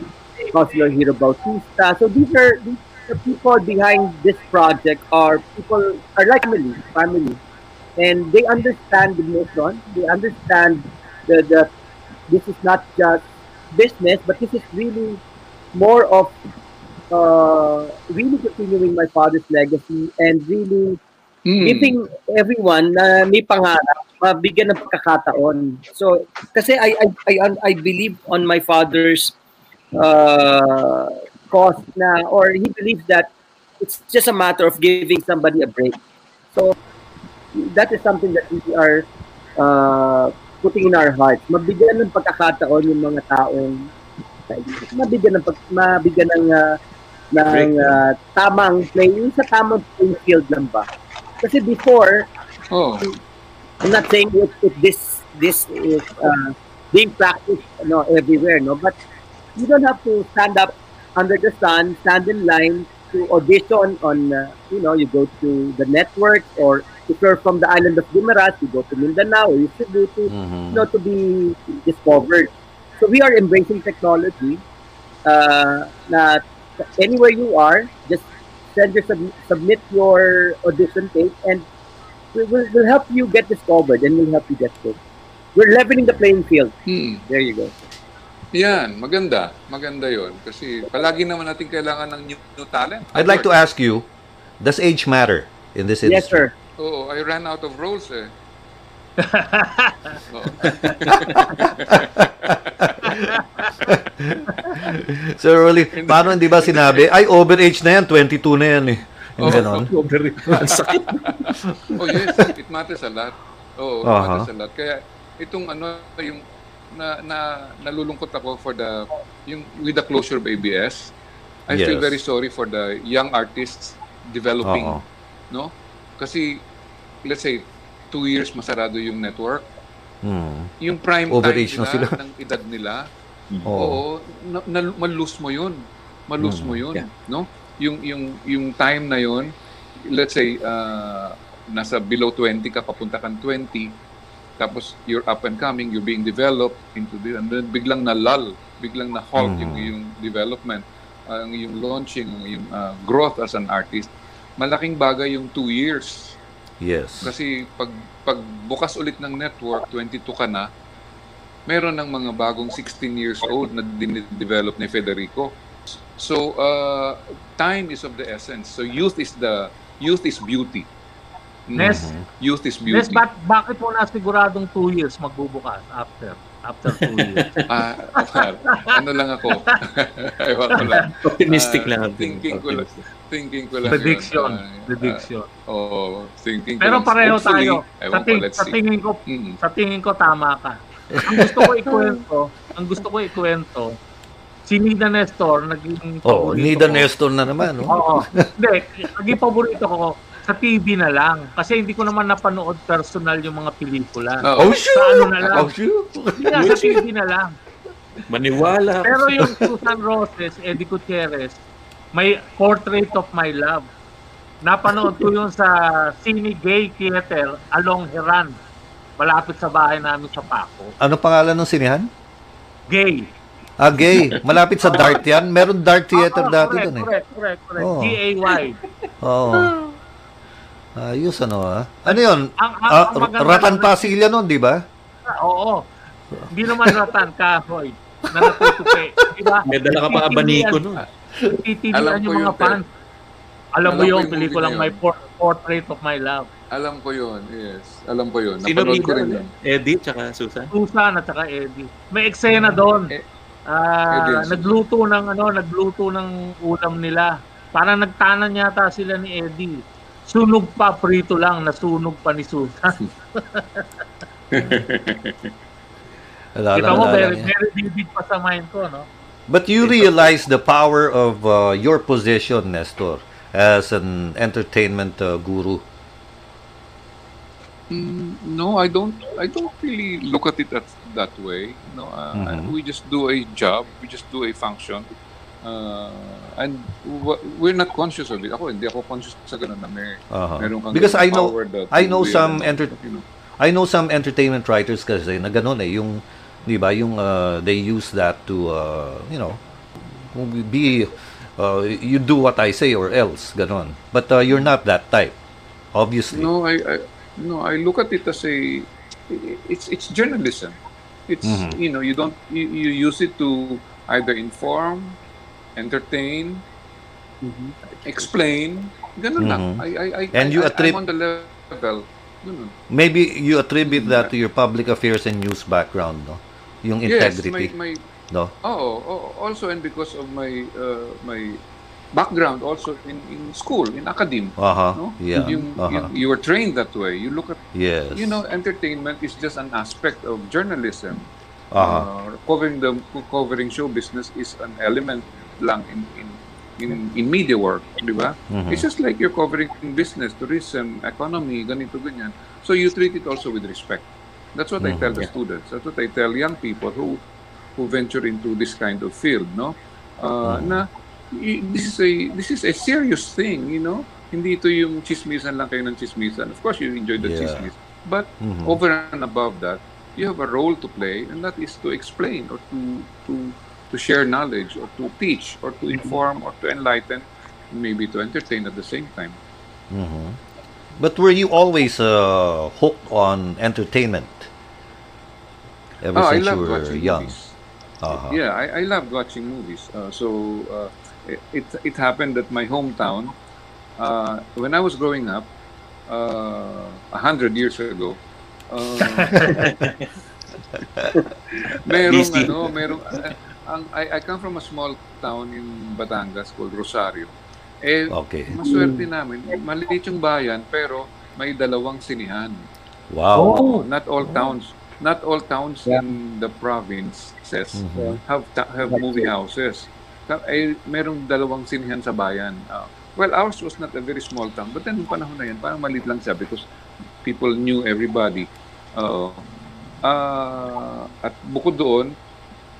Councilor Hiro Bautista. So these are these the people behind this project are people are like family, family, and they understand the mission. They understand the the this is not just business, but this is really more of uh, really continuing my father's legacy and really Mm. giving everyone na may pangarap, mabigyan ng pagkakataon. So, kasi I, I, I, I believe on my father's uh, cause na, or he believes that it's just a matter of giving somebody a break. So, that is something that we are uh, putting in our hearts. Mabigyan ng pagkakataon yung mga taong mabigyan ng pag, mabigyan ng uh, ng uh, tamang play, yung sa tamang playing field lang ba? Kasi before, Oh. I'm not saying it, it this this is uh, being practiced no everywhere, no, but you don't have to stand up under the sun, stand in line to audition on, uh, you know, you go to the network or if you're from the island of Guimaras, you go to Mindanao or you go to, Mhm. you know, to be discovered. So we are embracing technology. Uh, na anywhere you are, just send your sub- submit your audition tape, and we will we'll help you get discovered, and we'll help you get good. We're leveling the playing field. Mm. There you go. Yan, maganda. Maganda yon Kasi palagi naman natin kailangan ng new, new talent. I'd like to ask you, does age matter in this Yes, industry? sir. Oo, I ran out of roles eh. Sir Rolly, paano hindi ba sinabi, ay, overage na yan, 22 na yan eh. Yung Oo. ganon. Ang sakit. oh yes, it matters a lot. Oo, it Aha. matters a lot. Kaya itong ano yung na, na nalulungkot ako for the yung with the closure of ABS. I feel Yes. very sorry for the young artists developing, Oo. no? Kasi let's say two years masarado yung network. Hmm. Yung prime Overage time na nila, sila. ng edad nila, Oo. Oo, na, na, malus mo 'yun. Malus Mm, mo 'yun, yeah. no? Yung yung yung time na 'yon, let's say uh, nasa below 20 ka papunta kang 20, tapos you're up and coming, you're being developed into the and then biglang na lull, biglang na halt Mm. yung yung development, ang yung launching, ang yung uh, growth as an artist. Malaking bagay yung two years. Yes. Kasi pag pag bukas ulit ng network, 22 ka na, meron ng mga bagong 16 years old na dinedevelop ni Federico. So uh, time is of the essence. So youth is the youth is beauty. Mm. Nes, Youth is beauty. Nes, bak- bakit mo na siguradong two years magbubukas after? After two years. Ah, ano lang ako. Ewan ko lang. Optimistic Ah, lang. Thinking ko lang. Thinking ko lang Prediction. yun. Ah, Prediction. ah, Oo, thinking ko Pero lang. pareho Hopefully, tayo. ewan Sa, ko, ting- let's sa see. tingin ko, Mm. sa tingin ko tama ka. Ang gusto ko ikwento, ang gusto ko ikwento, si Nida Nestor naging Oh, paborito Nida ko. Nestor na naman, no? Oo. Hindi, naging paborito ko sa TV na lang. Kasi hindi ko naman napanood personal yung mga pelikula. Oo. Oh, Sa ano na lang. Oh, shoot! Hindi nga, sa TV na lang. Maniwala. Pero yung Susan Roses, Eddie Gutierrez, may Portrait of My Love. Napanood ko yun sa Cine Gay Theater along Heran. Malapit sa bahay namin sa Paco. Ano pangalan ng sinihan? Gay. Ah, gay. Malapit sa Dart yan. Meron Dart Theater Oo, dati correct, doon eh. Correct, correct, correct. Oo. G-A-Y. Oo. Ayos ano ah. Ano yun? Ang, ang, Ah, ang Ratan Pasilla nun, di ba? Oo. Hindi naman ratan, kahoy. Na natutupi. Diba? May dala ka pa abaniko nun. Titilian yung mga fans. Alam mo Alam yung pelikulang My Portrait of My Love. Alam ko yun, yes. Alam ko yun. Sino Napanood ko rin yun. Eddie tsaka Susan? Susan at saka Eddie. May eksena doon. Eh, Ah, Susan. nagluto ng ano, nagluto ng ulam nila. Parang nagtanan yata sila ni Eddie. Sunog pa, prito lang, nasunog pa ni Susan. Alala, Kita mo, very, very vivid pa sa mind ko, no? But you realize the power of uh, your position, Nestor, as an entertainment uh, guru. Mm, no, I don't. I don't really look at it at that way. No, uh, Mhm. we just do a job. We just do a function, uh, and we're not conscious of it. Ako, hindi ako conscious sa ganun na may Uh-huh. meron kang Because I know that I know some enter- you know. I know some entertainment writers kasi na ganun eh, yung, di ba, yung uh, they use that to, uh, you know, be, uh, you do what I say or else, ganun. But uh, you're not that type, obviously. No, I, I no, I look at it as a it's it's journalism. It's Mhm. you know you don't you, you use it to either inform, entertain, explain. Ganun lang. Mhm. I, I, I, And you I, attrib- I'm on the level. Ganun. Maybe you attribute that to your public affairs and news background, no? Yung integrity, Yes, my, my no? oh, oh, also and because of my uh, my background also in, in school in academe. Uh-huh. No? Yeah. You, uh-huh. you you were trained that way. You look at yes. you know entertainment is just an aspect of journalism. uh-huh. Uh, covering the covering show business is an element lang in in in, in media work, di ba? Mhm. It's just like you're covering business, tourism, economy, ganito ganyan. So you treat it also with respect. That's what I Mhm. tell the students. That's what I tell young people who who venture into this kind of field, no? Uh, Mhm. Na this is a this is a serious thing, you know? Hindi ito yung chismisan lang kayo ng chismisan. Of course, you enjoy the Yeah. chismis. But Mhm. over and above that, you have a role to play, and that is to explain or to to to share knowledge or to teach or to inform or to enlighten, maybe to entertain at the same time. Mhm. But were you always uh, hooked on entertainment? Ever oh, I since you were watching young? Uh-huh. Yeah, I, I love watching movies. Uh, so uh, it, it happened that my hometown, uh, when I was growing up, uh, a hundred years ago, uh, merong ano, merong uh, ang I, I come from a small town in Batangas called Rosario. Eh, Okay. maswerte namin, maliit yung bayan pero may dalawang sinihan. Wow. Oh, not all towns, not all towns in the province says Mhm. have ta- have movie houses. Ka- Eh, merong dalawang sinihan sa bayan. Ah, well, ours was not a very small town, but then nung panahon na yan, parang maliit lang siya because people knew everybody. Oo. Ah, at bukod doon,